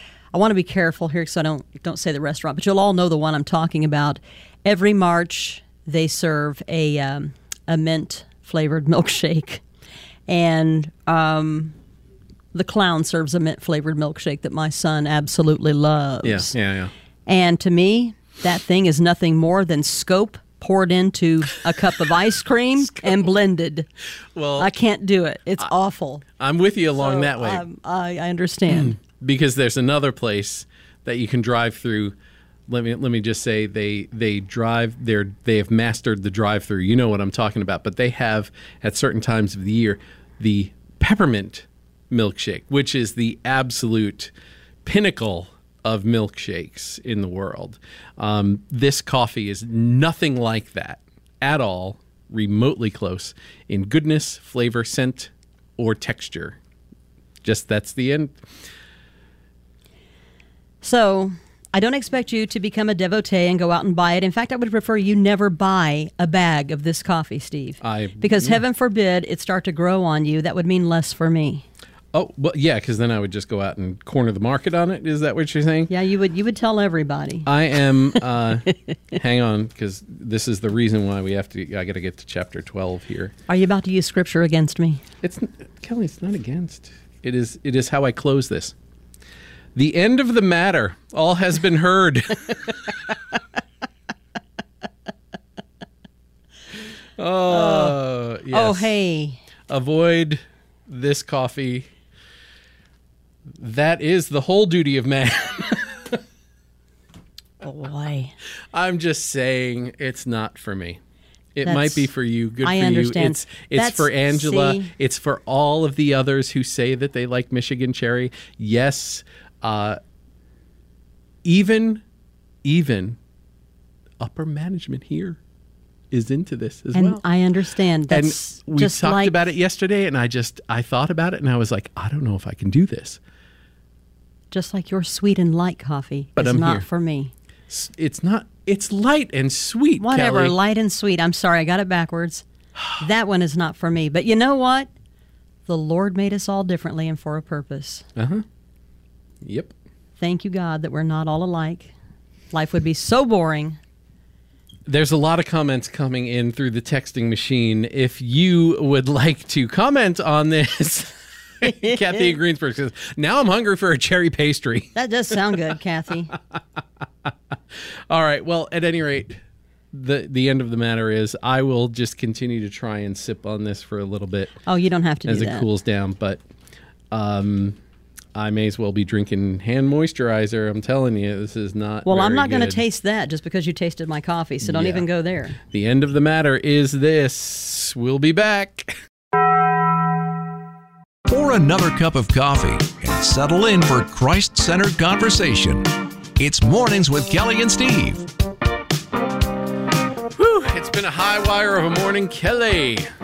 I want to be careful here because I don't don't say the restaurant, but you'll all know the one I'm talking about. Every March they serve a um, a mint flavored milkshake, and um, the clown serves a mint flavored milkshake that my son absolutely loves. Yeah, yeah, yeah. And to me, that thing is nothing more than scope poured into a cup of ice cream and blended. Well, I can't do it. It's awful. I'm with you along that way. Um, I, I understand. because there's another place that you can drive through. Let me let me just say they they drive they they have mastered the drive through. You know what I'm talking about, but they have at certain times of the year the peppermint milkshake, which is the absolute pinnacle of milkshakes in the world. Um, this coffee is nothing like that at all, remotely close in goodness, flavor, scent, or texture. Just that's the end. So I don't expect you to become a devotee and go out and buy it. In fact, I would prefer you never buy a bag of this coffee, Steve. I- because heaven forbid it start to grow on you. That would mean less for me. Oh, well, yeah, because then I would just go out and corner the market on it. Is that what you're saying? Yeah, you would. You would tell everybody. I am. Uh, hang on, because this is the reason why we have to. I got to get to chapter 12 here. Are you about to use scripture against me? It's Kelly. It's not against. It is. It is how I close this. The end of the matter. All has been heard. oh yes. Oh, hey. avoid this coffee. That is the whole duty of man. Oh, Boy. I'm just saying it's not for me. It That's- might be for you. Good I for understand. you. It's it's That's- for Angela. see? It's for all of the others who say that they like Michigan cherry. Yes, uh, even even upper management here is into this as And well. I understand. That's and we just talked like, about it yesterday, and I just I thought about it, and I was like, I don't know if I can do this. Just like your sweet and light coffee But is I'm not here. for me. S- It's not. It's light and sweet. Whatever, Kelly. light and sweet. I'm sorry, I got it backwards. That one is not for me. But you know what? The Lord made us all differently and for a purpose. Yep. Thank you, God, that we're not all alike. Life would be so boring. There's a lot of comments coming in through the texting machine. If you would like to comment on this, Kathy in Greensburg says, Now I'm hungry for a cherry pastry. That does sound good, Kathy. All right. Well, at any rate, the, the end of the matter is I will just continue to try and sip on this for a little bit Oh, you don't have to as do it that. cools down, but um, I may as well be drinking hand moisturizer. I'm telling you, this is not. well, I'm very not going to good. taste that just because you tasted my coffee, so don't Yeah. even go there. The end of the matter is this. We'll be back. Pour another cup of coffee and settle in for Christ centered conversation. It's Mornings with Kelly and Steve. Whew, it's been a high wire of a morning, Kelly.